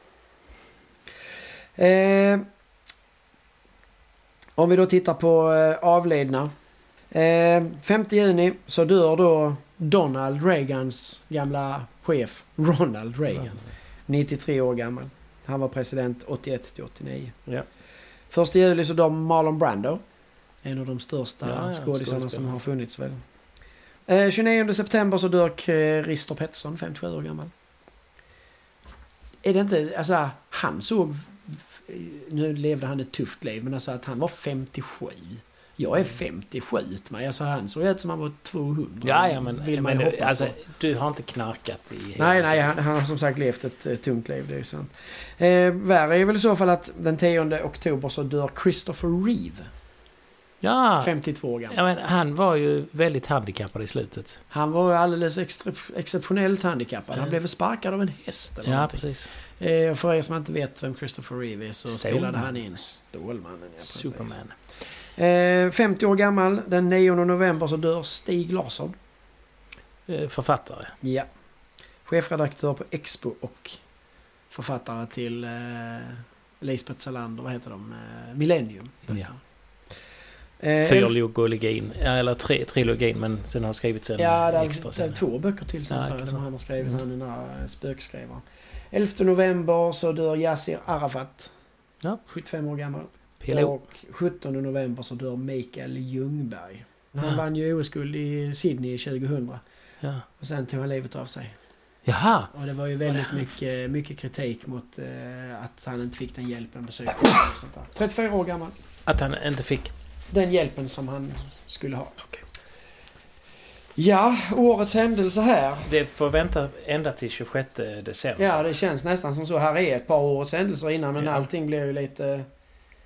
Eh, om vi då tittar på eh, avlidna. Eh, 5 juni så dör då Donald Reagans gamla chef Ronald Reagan. 93 år gammal. Han var president 81 till 89. Ja. Första juli så dör Marlon Brando. En av de största ja, ja, skådisarna som har funnits väl. Eh, 29 september så dör Christer Pettersson, 57 år gammal. Är det inte, alltså han såg, nu levde han ett tufft liv, men alltså att han var 57. Jag är 57 mig. Alltså han såg ut som han var 200. Ja, ja men, Vill men du, alltså, du har inte knarkat i Nej, nej. Han, han, har som sagt levt ett, tungt liv. Det är sant. Eh, värre är väl i så fall att den 10 oktober så dör Christopher Reeve. Ja. 52 år gammal. Ja, men han var ju väldigt handikappad i slutet. Han var alldeles extra, exceptionellt handikappad. Han blev sparkad av en häst eller Ja, någonting. precis. Eh, för er som inte vet vem Christopher Reeve är så Stålman. spelade han in Stålmannen. Ja, Superman. Eh, 50 år gammal, den 9 november så dör Stig Larsson. Eh, författare. Ja. Chefredaktör på Expo och författare till eh, Lisbeth Salander, vad heter de? Eh, Millennium. Ja. Eh, Fyrlogologin, eller tre, trilogin men sen har skrivits en ja, det extra sen. Ja, två böcker till sen ja, tror jag som han har skrivit, mm. han den här eh, spökskrivaren. 11 november så dör Yasir Arafat. Ja. 75 år gammal. PLO. Och 17 november så dör Mikael Ljungberg. Han ja. vann ju OS-guld i Sydney 2000. Ja. Och sen tog han livet av sig. Jaha! Och det var ju väldigt mycket, mycket kritik mot eh, att han inte fick den hjälpen på psykvården och sånt där. 34 år gammal. Att han inte fick? Den hjälpen som han skulle ha. Okay. Ja, årets händelse här. Det får vänta ända till 26 december. Ja, det känns nästan som så. Här är ett par årets händelser innan men ja. allting blir ju lite...